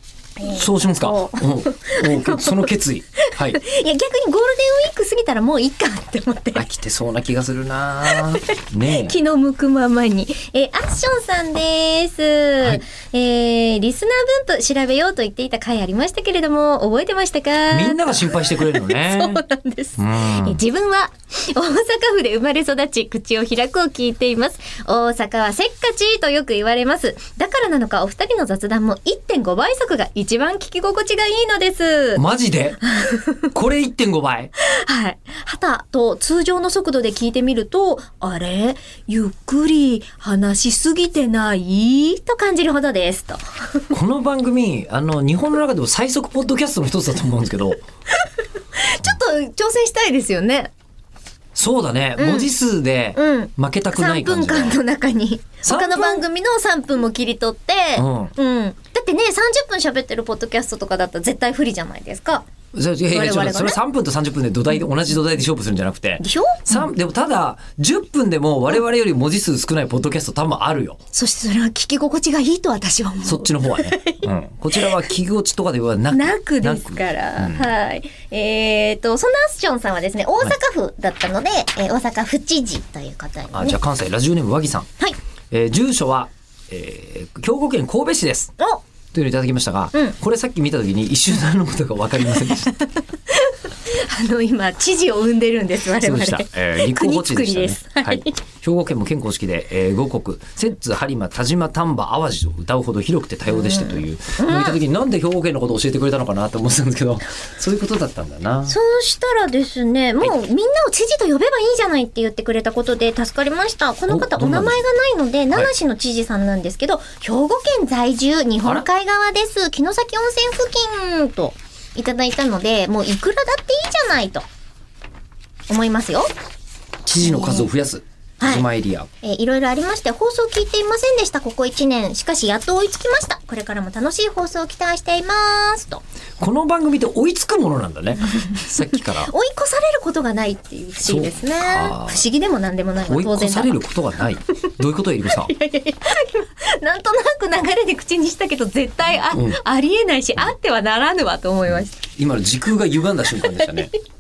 そうしますか。そお おその決意。はい。いや逆にゴールデンウィーク過ぎたらもういいかって思って。飽きてそうな気がするな。 ねえ。気の向くままに。えーアッションさんです。いえーリスナー分布調べようと言っていた回ありましたけれども、覚えてましたかみんなが心配してくれるのね。 そうなんです。うんえ自分は 大阪府で生まれ育ち、口を開くを聞いています。大阪はせっかちとよく言われます。だからなのかお二人の雑談も1.5倍速が一番聞き心地がいいのです。マ ジでこれ1.5倍はい。はたと通常の速度で聞いてみると、あれゆっくり話しすぎてないと感じるほどです。と。この番組あの日本の中でも最速ポッドキャストの一つだと思うんですけどちょっと挑戦したいですよね。そうだね、ん文字数でうん負けたくな3い感分じ、間の中に3他の番組の3分も切り取って、ううんだってね30分喋ってるポッドキャストとかだったら絶対不利じゃないですか。それいやい我や々ちょっがねとそれ3分と30分で土台で同じ土台で勝負するんじゃなくてでしょ三でもただ10分でも我々より文字数少ないポッドキャスト多分あるよそしてそれは聞き心地がいいと私は思う。そっちの 方はね、うん、こちらは企業地とかではなくなくですから。はい。えっ、と、そんなアッションさんはですね、大阪府だったので、えー大阪府知事ということに、ね。あじゃあ関西ラジオネーム和木さん、はい。えー住所は、えー兵庫県神戸市ですおというのをいただきましたが、うんこれさっき見た時に一瞬何のことか分かりませんでした。あの、今、知事を生んでるんです、我 そう々。でした。 えー、日光墓地で国し作たりね。はい。兵庫県も県公式で、えー、五国、摂津、播磨、田島、丹波、淡路と歌うほど広くて多様でしたという、のを見た時になんで兵庫県のことを教えてくれたのかなと思ってたんですけど、 そういうことだったんだな。そうしたらですね、もうみんなを知事と呼べばいいじゃないって言ってくれたことで助かりました。この方おどおんな名んです前がないので、奈良市の知事さんなんですけど、兵庫県在住、日本海側です。城崎温泉付近といただいたので、もういくらだっていいじゃないと思いますよ。知事の数を増やす。はい田島エリア。えーいろいろありまして、放送聞いていませんでした、ここ1年。しかし、やっと追いつきました。これからも楽しい放送を期待しています。と。この番組って追いつくものな んだね。さっきから。追い越されることがないっていう不思議ですね。そう不か思議でも何でもない追わ、い当越然さだれ。ることがない。どういうことエリコさん。なんとなく流れで口にしたけど、絶対あ、うんありえないし、あってはならぬわと思いました。今の時空が歪んだ瞬間でした ね。